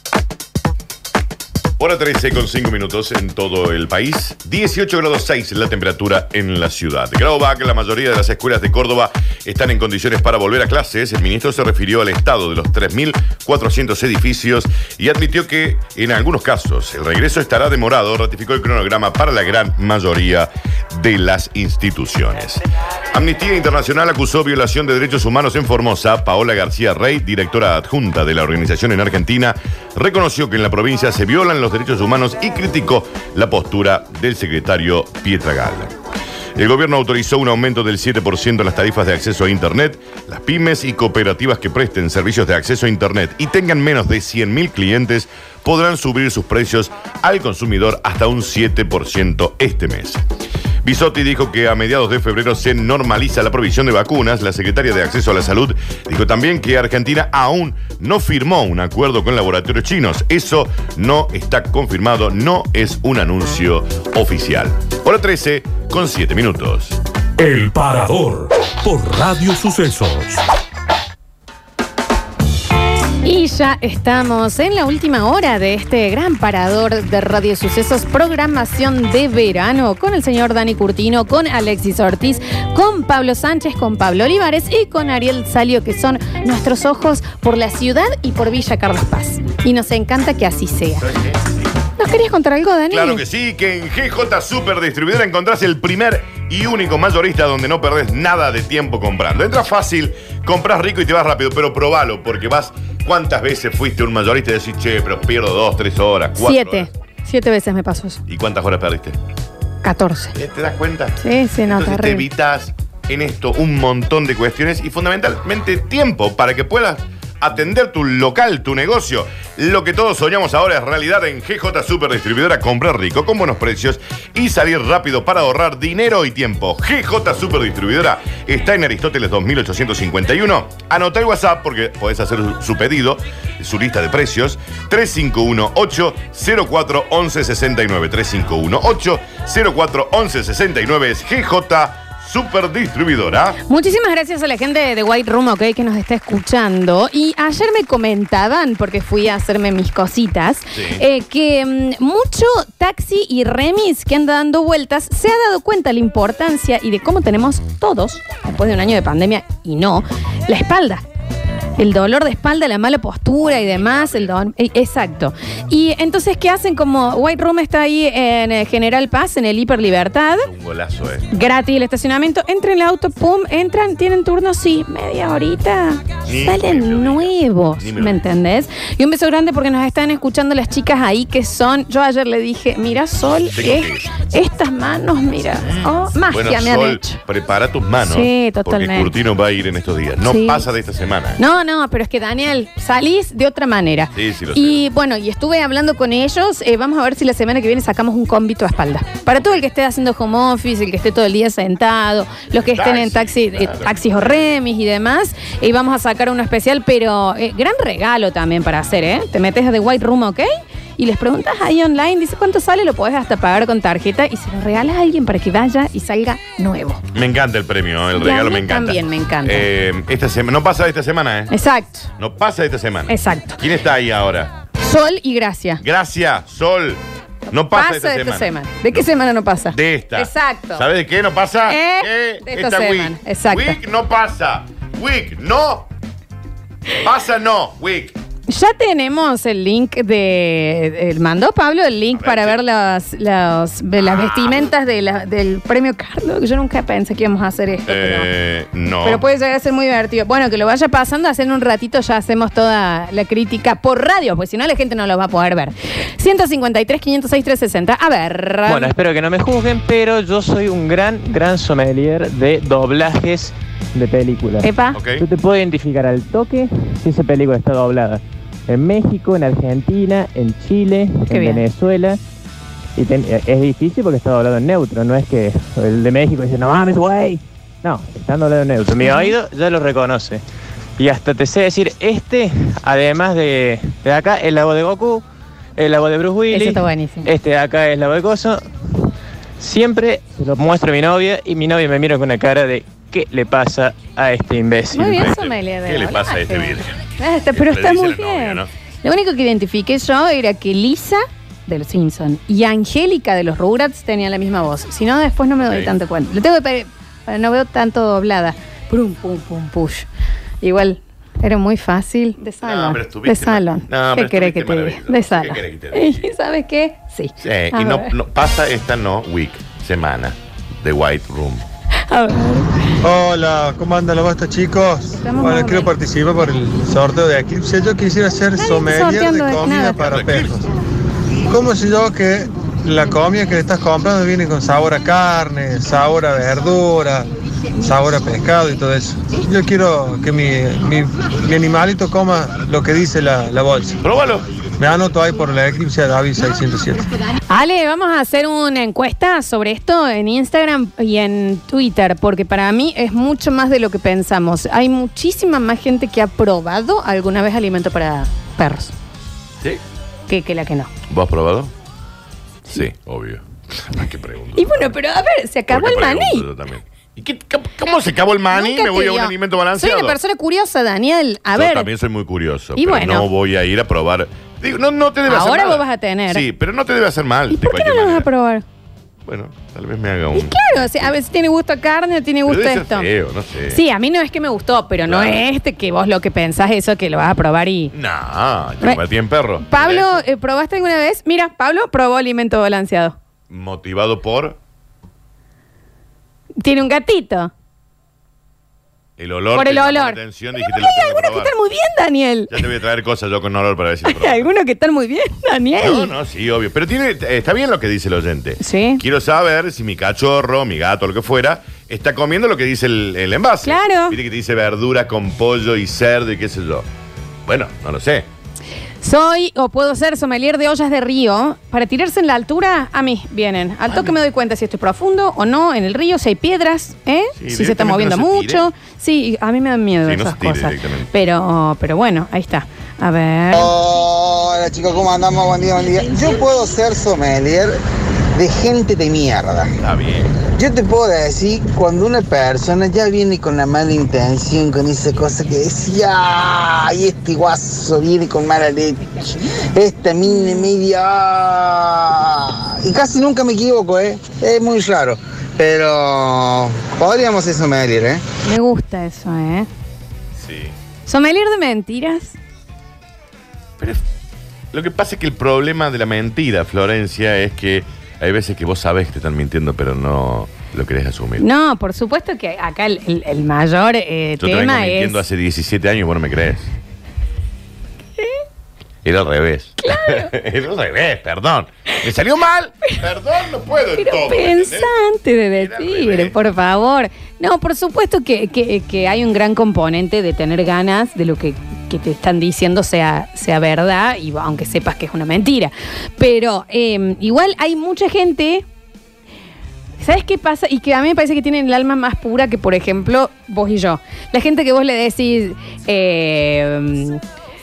Hora 13 con 5 minutos en todo el país. 18 grados 6 la temperatura en la ciudad. Grado que la mayoría de las escuelas de Córdoba están en condiciones para volver a clases. El ministro se refirió al estado de los 3.400 edificios y admitió que en algunos casos el regreso estará demorado. Ratificó el cronograma para la gran mayoría de las instituciones. Amnistía Internacional acusó violación de derechos humanos en Formosa. Paola García Rey, directora adjunta de la organización en Argentina, reconoció que en la provincia se violan los derechos humanos y criticó la postura del secretario Pietra Galla. El gobierno autorizó un aumento del 7% en las tarifas de acceso a Internet. Las pymes y cooperativas que presten servicios de acceso a Internet y tengan menos de 100.000 clientes podrán subir sus precios al consumidor hasta un 7% este mes. Bisotti dijo que a mediados de febrero se normaliza la provisión de vacunas. La secretaria de Acceso a la Salud dijo también que Argentina aún no firmó un acuerdo con laboratorios chinos. Eso no está confirmado, no es un anuncio oficial. Hora 13 con 7 minutos. El Parador por Radio Sucesos. Y ya estamos en la última hora de este gran parador de Radio Sucesos, programación de verano, con el señor Dani Curtino, con Alexis Ortiz, con Pablo Sánchez, con Pablo Olivares y con Ariel Salio, que son nuestros ojos por la ciudad y por Villa Carlos Paz. Y nos encanta que así sea. ¿Nos querías contar algo, Dani? Claro que sí, que en GJ Super Distribuidora encontrás el primer y único mayorista donde no perdés nada de tiempo comprando. Entra fácil, compras rico y te vas rápido, pero probalo, porque vas. ¿Cuántas veces fuiste a un mayorista y decís, che, pero pierdo dos, tres horas, cuatro? Siete. horas"? Siete veces me pasó eso. ¿Y cuántas horas perdiste? Catorce. ¿Eh? ¿Te das cuenta? Sí, sí, no, Entonces te terrible. evitas en esto un montón de cuestiones y fundamentalmente tiempo para que puedas atender tu local, tu negocio. Lo que todos soñamos ahora es realidad en GJ Super Distribuidora. Comprar rico con buenos precios y salir rápido para ahorrar dinero y tiempo. GJ Super Distribuidora está en Aristóteles 2851. Anota el WhatsApp porque podés hacer su pedido, su lista de precios. 3518-041169. 3518-041169 es GJ Super Distribuidora. Muchísimas gracias a la gente de White Room, ok, que nos está escuchando. Y ayer me comentaban, porque fui a hacerme mis cositas, Sí. eh, que mm, mucho taxi y remis que anda dando vueltas se ha dado cuenta de la importancia y de cómo tenemos todos, después de un año de pandemia y no, la espalda. El dolor de espalda, la mala postura y demás. El don- eh, Exacto. Y entonces, ¿qué hacen? Como White Room está ahí en eh, General Paz, en el Hiper Libertad. Un golazo, eh. Gratis el estacionamiento. Entra en el auto, pum, entran, tienen turno, sí, media horita. Ni me lo Salen digas. nuevos, Ni me, me lo digas. entendés? Y un beso grande porque nos están escuchando las chicas ahí que son. Yo ayer le dije, mira, Sol, Tengo eh, que estas manos, mira. Oh, magia Bueno, me han Sol, hecho. prepara tus manos. Sí, totalmente. Porque Curtino va a ir en estos días. No Sí. pasa de esta semana. No, no, pero es que Daniel, salís de otra manera. Sí, sí, lo y bueno, y estuve hablando con ellos. eh, vamos a ver si la semana que viene sacamos un combito a espalda. Para todo el que esté haciendo home office, el que esté todo el día sentado, los que estén en Taxi, taxi, eh, claro. taxis o remis y demás, y vamos a sacar uno especial, pero eh, gran regalo también para hacer, ¿eh? Te metes a The White Room, ¿ok? Y les preguntas ahí online, dice cuánto sale, lo podés hasta pagar con tarjeta y se lo regalas a alguien para que vaya y salga nuevo. Me encanta el premio, el Y a regalo mí me encanta. también me encanta. Eh, esta sema- no pasa de esta semana, ¿eh? Exacto, No pasa de esta semana. exacto. ¿Quién está ahí ahora? Sol y gracia. Gracias, Sol. No pasa, Pasa de esta semana. ¿De qué No, semana no pasa? De esta. Exacto. ¿Sabes de qué no pasa? Eh, Eh, de esta semana. week. Exacto. Week no pasa. Week no. Pasa no. Week. Ya tenemos el link de. El mandó Pablo el link A ver, para sí. Ah. ver las, las, de las vestimentas de la- del premio Carlos. Yo nunca pensé que íbamos a hacer esto. pero- Eh, no. pero, puede llegar a ser muy divertido. Bueno, que lo vaya pasando, hacer un ratito ya hacemos toda la crítica por radio, porque si no la gente no lo va a poder ver. 153, 506, 360. A ver. Bueno, espero que no me juzguen, pero yo soy un gran, gran sommelier de doblajes de películas. Epa. Ok. Yo te puedo identificar al toque si esa película está doblada. En México, en Argentina, en Chile, Qué en bien. Venezuela. Y ten- es difícil porque está doblado en neutro, no es que el de México dice, no mames, güey. No, está doblado en neutro. Mi oído ya lo reconoce. Y hasta te sé decir, este, además de, de acá, es la voz de Goku, es la voz de Bruce Willis. Eso está buenísimo. Eh, Este de acá es la voz de Coso. Siempre se lo muestro a mi novia y mi novia me mira con una cara de ¿qué le pasa a este imbécil? Muy bien, Este, sommelier de ¿qué le pasa a doblaje. este virgen? Ah, está- pero Le está dice muy la novia, bien. ¿no? Lo único que identifiqué yo era que Lisa de los Simpsons y Angélica de los Rugrats tenían la misma voz. Si no, después no me doy Ok. tanto cuenta. Lo tengo que pe- pero no veo tanto doblada. Prum, pum, pum, push. Igual, era muy fácil. De salón. pero estuviste de salón. ma- no, ¿Qué pero querés que estuviste te diga? maravilloso. De ¿Qué salón. querés que te diga? ¿Y sabes qué? Sí. Sí, A y no, ver. no- pasa esta no week, semana de White Room. A ver. Hola, ¿cómo andan los bastos chicos? Estamos más o bueno, quiero menos. participar por el sorteo de Eclipse. Yo quisiera ser está sommelier de sorteando de nada. comida para Sorteando perros. ¿Cómo sé yo que la comida que le estás comprando viene con sabor a carne, sabor a verdura, sabor a pescado y todo eso? Yo quiero que mi, mi- mi animalito coma lo que dice la, la bolsa. Próbalo. Me anoto ahí por la eclipse de David 607. Ale, vamos a hacer una encuesta sobre esto en Instagram y en Twitter, porque para mí es mucho más de lo que pensamos. Hay muchísima más gente que ha probado alguna vez alimento para perros ¿Sí? que, que la que no. ¿Vos has probado? Sí, obvio. ¿Para qué pregunto? Y bueno, pero a ver, se acabó el Porque pregunto maní. Yo también. ¿Y qué- cómo- ¿Cómo se acabó el maní? Nunca Me voy te a un dio. alimento balanceado. Soy una persona curiosa, Daniel. A Yo ver, también soy muy curioso. Y pero bueno. No voy a ir a probar. Digo, no, no te debe hacer Ahora nada. vos vas a tener. Sí, pero no te debe hacer mal. ¿y de por qué no lo cualquier vas a manera. probar? Bueno, tal vez me haga un. Claro, o sea, a ver si tiene gusto a carne o tiene Pero gusto a debe ser esto. feo, no sé. Sí, a mí no es que me gustó, pero no Claro. es este que vos lo que pensás eso que lo vas a probar y... No, yo Re- convertí en perro. Pablo, eh, ¿probaste alguna vez? Mira, Pablo probó alimento balanceado. Motivado por Tiene un gatito. el olor. Por te el llamó la olor. atención, Pero porque dijiste, lo hay tengo que algunos que probar. están muy bien, Daniel. Ya te voy a traer cosas yo con olor para decir. Hay algunos que están muy bien, Daniel. No, no, sí, obvio. Pero tiene, eh, está bien lo que dice el oyente. Sí. Quiero saber si mi cachorro, mi gato, lo que fuera, está comiendo lo que dice el, el envase. Claro. Viste que te dice verdura con pollo y cerdo y qué sé yo. Bueno, no lo sé. Soy o puedo ser sommelier de ollas de río. Para tirarse en la altura, a mí vienen. Al Ah, toque me doy cuenta si estoy profundo o no, en el río, si hay piedras, ¿eh? si Sí, se está moviendo directamente no se tire. mucho. Sí, a mí me dan miedo Sí, no esas se tire cosas. directamente. Pero, pero bueno, ahí está. A ver. Hola chicos, ¿cómo andamos? Buen día, buen día. Yo puedo ser sommelier de gente de mierda. Está bien. Yo te puedo decir, cuando una persona ya viene con la mala intención, con esa cosa que decía, ay, este guaso viene con mala leche, este esta mina media, ah". y casi nunca me equivoco, ¿eh? es muy raro, pero podríamos ser sommelier, ¿eh? Me gusta eso, ¿eh? Sí. Sommelier de mentiras. Pero es- lo que pasa es que el problema de la mentira, Florencia, es que hay veces que vos sabés que te están mintiendo, pero no lo querés asumir. No, por supuesto que acá el, el- el mayor eh, Yo te vengo tema es. mintiendo hace 17 años y vos no me crees. Era al revés. Claro. Era al revés, perdón. Me salió mal. Perdón, no puedo. en Pero todo, ¿entendés? pensante de Era al revés. decir, por favor. No, por supuesto que, que- que hay un gran componente de tener ganas de lo que, que te están diciendo sea, sea verdad, y aunque sepas que es una mentira. Pero eh, igual hay mucha gente. ¿Sabes qué pasa? Y que a mí me parece que tienen el alma más pura que, por ejemplo, vos y yo. La gente que vos le decís. eh,